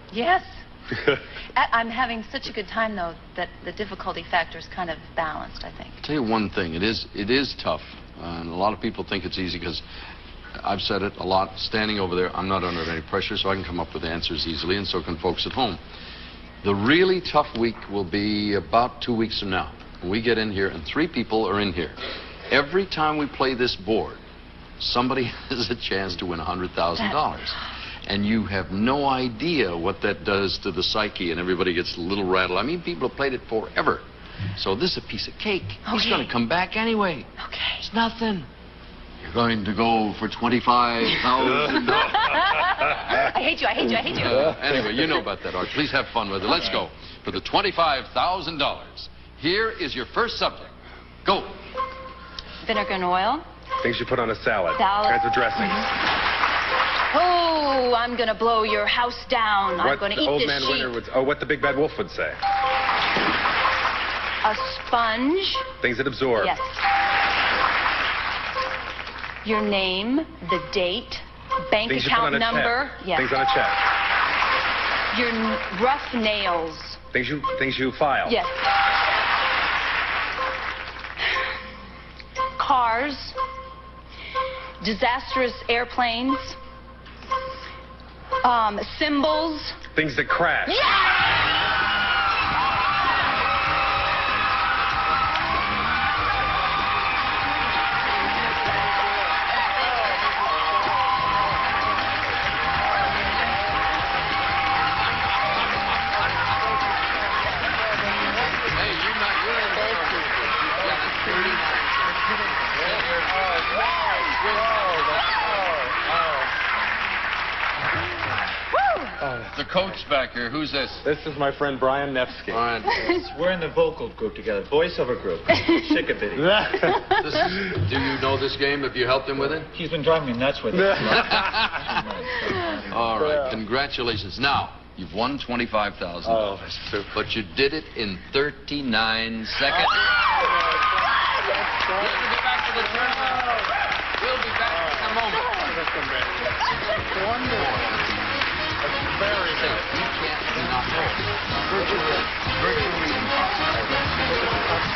Yes. I'm having such a good time, though, that the difficulty factor is kind of balanced, I think. I'll tell you one thing. It is, it is tough. Uh, and a lot of people think it's easy because I've said it a lot. Standing over there, I'm not under any pressure, so I can come up with answers easily, and so can folks at home. The really tough week will be about two weeks from now. We get in here, and three people are in here. Every time we play this board, somebody has a chance to win $100,000. And you have no idea what that does to the psyche, and everybody gets a little rattled. I mean, people have played it forever. So this is a piece of cake. He's going to come back anyway. Okay. It's nothing. You're going to go for $25,000. I hate you, I hate you, I hate you. Uh, anyway, you know about that, Art. Please have fun with it. Let's go for the $25,000. Here is your first subject. Go. Vinegar and oil. Things you put on a salad. Salad. Kinds of dressings. Oh, I'm going to blow your house down. I'm going to the eat old this man sheep. Winter would. Oh, what the big bad wolf would say. A sponge. Things that absorb. Yes. Your name, the date, bank Things account number. check. Yes. Things on a check. Your n- rough nails. Things you things you file. Yes. Cars. Disastrous airplanes. Um, symbols. Things that crash. Hey, you're not, you're in the You got a 39. The coach back here, who's this? This is my friend Brian Nevsky. All right. We're in the vocal group together, voiceover group. Shikabiddy. This, do you know this game? Have you helped him with it? He's been driving me nuts with it. All right. Congratulations. Now, you've won $25,000. Oh, that's super. But you did it in 39 seconds. We'll be back to the tournament. We'll be back in a moment. Very Say, You can't be not